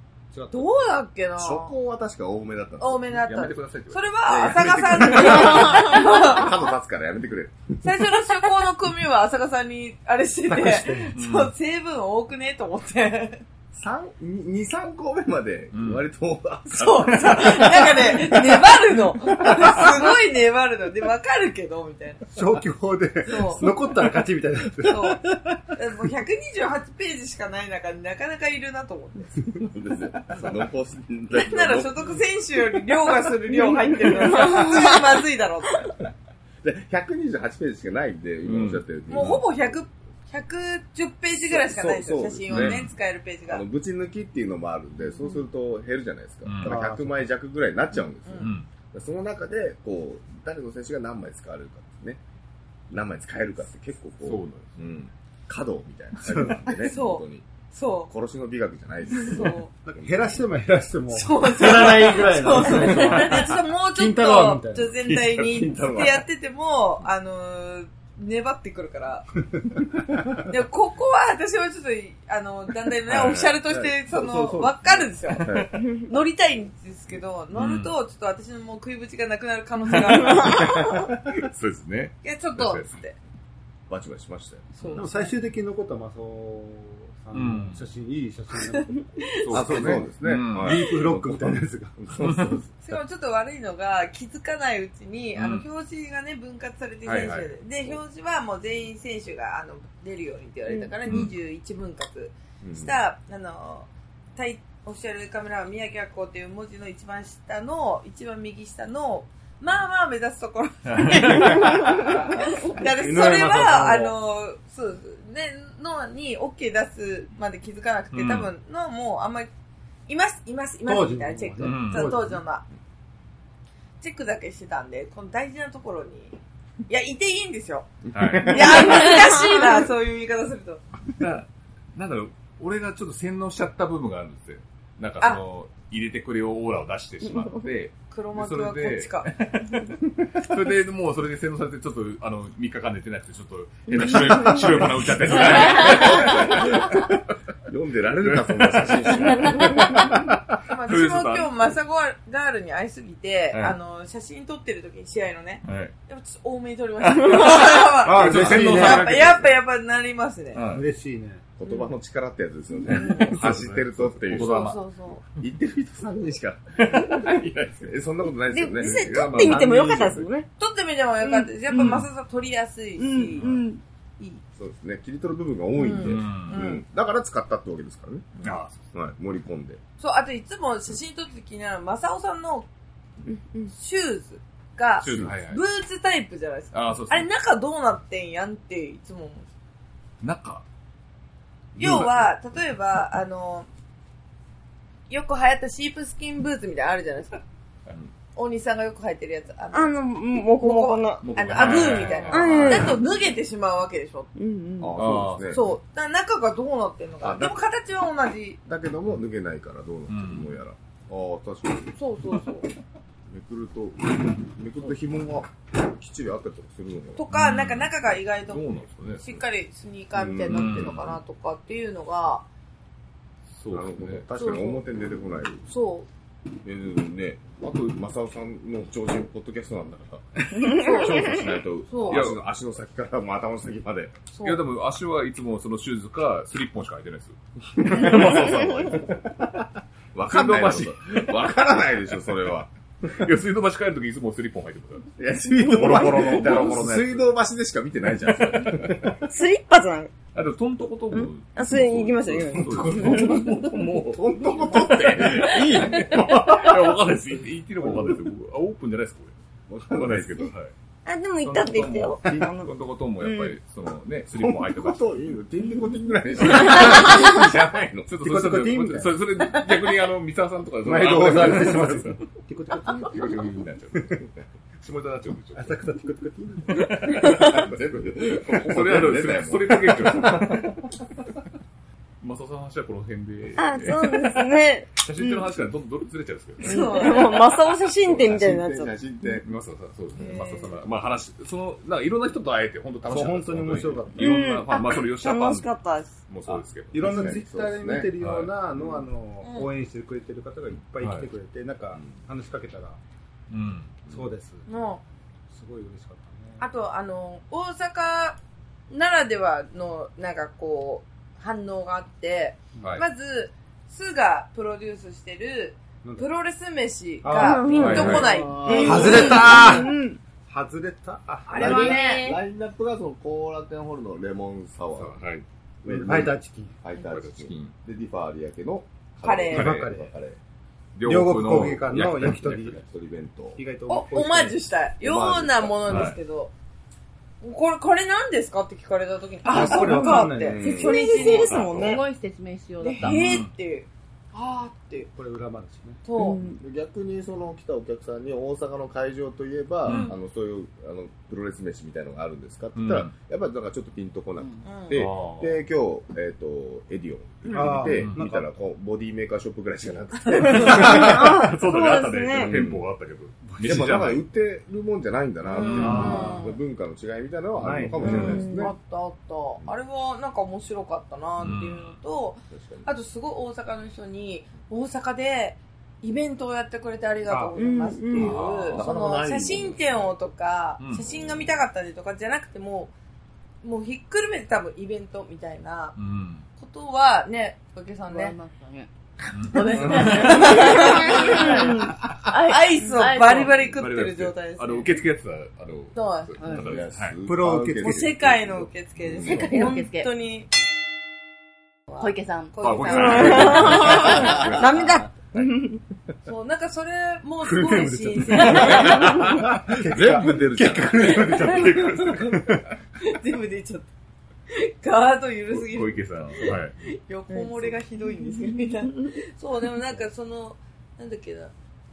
違ったどうだっけな初行は確か多めだったんです多めだっやためて。くださいってそ言われは、浅香さんいやに、角立つからやめてくれ。最初の初行の組は浅香さんに、あれしてて、れて。そう、成分多くねと思って。三二、三個目まで、割と、そう、そうなんかね、粘るの。すごい粘るの。で、わかるけど、みたいな。消去法で、そう。残ったら勝ちみたいな。そう。でもう128ページしかない中でなかなかいるなと思って。残すんだなんけどなら所得選手より量がする量入ってるのが、一番まずいだろうって。で128ページしかないんで、今おっしゃったように。もうほぼ100、110ページぐらいしかないですよ、そう写そう真をねね、使えるページあがの、。ぶち抜きっていうのもあるんで、そうすると減るじゃないですか。うんだから100枚弱ぐらいになっちゃうんですよ。うん。その中で、こう、誰の選手が何枚使われるかってね。何枚使えるかって結構こう、そうなんでうん。稼働みたいな作業なんでね、そう本当に。そ殺しの美学じゃないですう。けそど。う。減らしても減らしても、そう。そう減らないぐらそいのう。そう。なんかちょっともうちょ金太った郎みいなと、ちょっと全体に金太郎ってやってても、あのー、粘ってく るから。でも、ここは私はちょっと、あの、だんだんね、オフはいィシャルとしはてい、そそうそうその、うわかるんですよ。はい乗りたいんですけど、乗ると、ちょっと私のもう食いぶちがなくなる可能性がある から。そうですね。いや、ちょっと、つって。バチバチしましたよ。そでうも。最終的に残った正雄さんの写真、いい写真だったデあそうそうですねうんはいィープロックみたいなやつが。そうそうそう。しかもちょっと悪いのが、気づかないうちに、あの、うん表紙がね、分割されてる選手で、はいはで、表紙はもう全員選手が、あの、出るようにって言われたから、うん21分割した、あの、対、オフィシャルカメラは宮城学校っていう文字の一番下の、一番右下の、まあまあ目指すとこ ろ。だからそれ井上正人は、さあんの、そうですね、のに OK 出すまで気づかなくて、うん多分の、もうあんまり、います、います、いま当す、み時のたいなチェック。うんそう当時のは。チェックだけしてたんで、この大事なところに。いや、いていいんですよ。 はい。いや、難しいな、そういう言い方すると。なんだろう、俺がちょっと洗脳しちゃった部分があるんですよ。なんかその、入れてくれよオーラを出してしまって、黒幕はこっちか。それでもうそれで洗脳されて、ちょっと、あの、3日間寝てなくて、ちょっと、変な白 い、白い粉打っちゃったりとか、読んでられるか、そんな写真集。まあそうい私うこもとある今日、マサゴガールに会いすぎて、はいあの、写真撮ってる時に試合のね、はい。でもちょっと多めに撮りました。やあ嬉しいねっぱ、やっぱ、やっぱなりますね。うん嬉しいね。言葉の力ってやつですよね。走ってるとってい言う。そ葉うのそうそう。言ってる人3人しか。いないですよ。えそんなことないですでよ実ね。際撮ってみてもよかったですよね。撮ってみてもよかったです。やっぱマサさん撮りやすいし、うんうん。いい。そうですね。切り取る部分が多いんで。ううんんだから使ったってわけですからね。ああ、はい。盛り込んで。そう、あといつも写真撮って気になるのは、マサオさんのシューズが、シューズ、はいはいブ。ーツタイプじゃないですか。ああ、そうであれすね。中どうなってんやんっていつも思うんです中。要は、例えば、あの、よく流行ったシープスキンブーツみたいなのあるじゃないですか。大西さんがよく履いてるやつ。ああの、の、もこもこの。あのアブーみたいな。うんだと脱げてしまうわけでしょ。うんうん。あそうですね。そう。だから中がどうなってんのかあな。でも形は同じ。だけども、脱げないからどうなってるのやら。ああ、確かに。そうそうそう。めくると、めくると紐がきっちりあったりとかするのとかか、なんか中が意外どとうなんですかね。しっかりスニーカーみたいになってるのかなとかっていうのが、そな。なうるですほどね。。確かに表に出てこない。そえーね、あと、マサオさんの超人ポッドキャストなんだから、調査しないと、そう足の足の先からもう頭の先まで。う。いそうや、でも足はいつもそのシューズかスリッポンしか履いてないですよ。 マサオさんは。わかんない水でわからないでしょ、それは。いや、水道橋帰るときいつもスリッポン履いてますから。いや、水道ボロボロのボロボロボロのやつ水道橋でしか見てないじゃん。スリッパじゃん。あと、トントコトン。あそれ行きました行きました。そうですトントコトンもトントコ取って、いいいや、わかんないです。言って言ってるかわかんないですよ。僕あ、オープンじゃないです、こわかれ。わかんんなないいでけですすけどど。。はい。あ、でも行ったって言ってたよ。あのトントコトンもやっぱり、そのね、スリトッンポン履いてトまコ した。といいの、ティンテコティンぐらいでしょ。じゃないの。ちょっとティコそテれコティンみちょたっいとそれそれ逆にあの、三沢さんとか、毎度あれしてますよ。ティコテコティン。逆にみんなになっちゃう。下田になっちゃうんでしょ。浅草ティコテコティン。それあの、出ないもんそれだけですよ。マサさんの話はこの辺で、あ、そうですね。写真展の話からどんどんずれちゃうんですけどね。そう。もう、マサオ写真展みたいになっちゃっ写た。真って。マサさん、そうですへね。ーマサさんが、まあ話、その、なんかいろんな人と会えて本当楽しかったです。そう本当に面白かったいろんうなんファン、まあそれ吉田フ楽しァかったです。ンもそうですけど。いろんなツイッターで見てるようなの、あうんの、応援してくれてる方がいっぱい来てくれて、なんか、話しかけたら、うん。そうです。の、すごい嬉しかったあね。と、あの、大阪ならではの、なんかこう、反応があって、はい。まず、スがプロデュースしてる、なんだプロレス飯あがーピンとこない。はいはい外れたうん。外れた。あ、あれはね、ラインナップがその、コーラテンホールのレモンサワー、はい。はい。ファイターチキン。ファイタこれーがチチキキン、ン。で、リファ有明のカレーカレーカレー。両国国技館の焼き鳥。鳥。一人弁当。意外とお、オマージュしたようなものですけど、これ、これ何ですかって聞かれた時に、あ、あそこれうわかかんなっいて。ね初それ日必要にですもんすね。ごい説明必要だっでた。へーっていう。あーっていう。これ裏話ね。そう。逆にその来たお客さんに大阪の会場といえば、うんあのそういうあのプロレス飯みたいのがあるんですかって言ったら、うんやっぱりなんかちょっとピンとこなくうんて、あーで今日、えっとエディオン行ってうんみて見たらこうボディメーカーショップぐらいしかなくてあそうだね、あったそうですね。ね店舗があったけど。でもじなんかゃない売ってるもんじゃないんだなっていううんあー文化の違いみたいなのはあるのかもしれないですね、あったあった。あれはなんか面白かったなっていうのと、確かあとすごい大阪の人に、大阪でイベントをやってくれてありがとうございますっていう、あうんうんその写真展をとか、うん写真が見たかったりとかじゃなくても、もうひっくるめて多分イベントみたいなうん。ことはね、おけさんねね、。アアイスをバリバリ食ってる状態です、あねの、。受付やってた、あの、そうです方にいやです。はい。プロ受付もう世界の受付ですよ。世界の受付本当に。 小池さん。小池あさ小池ん。ダメだ。そう、なんかそれもすごい新全鮮。部出るじゃん全部出ちゃった。ガード緩すぎ小る。池さん。はい。横漏れがひどいんですよ、みたいな。そう、でもなんかその、なんだっけな。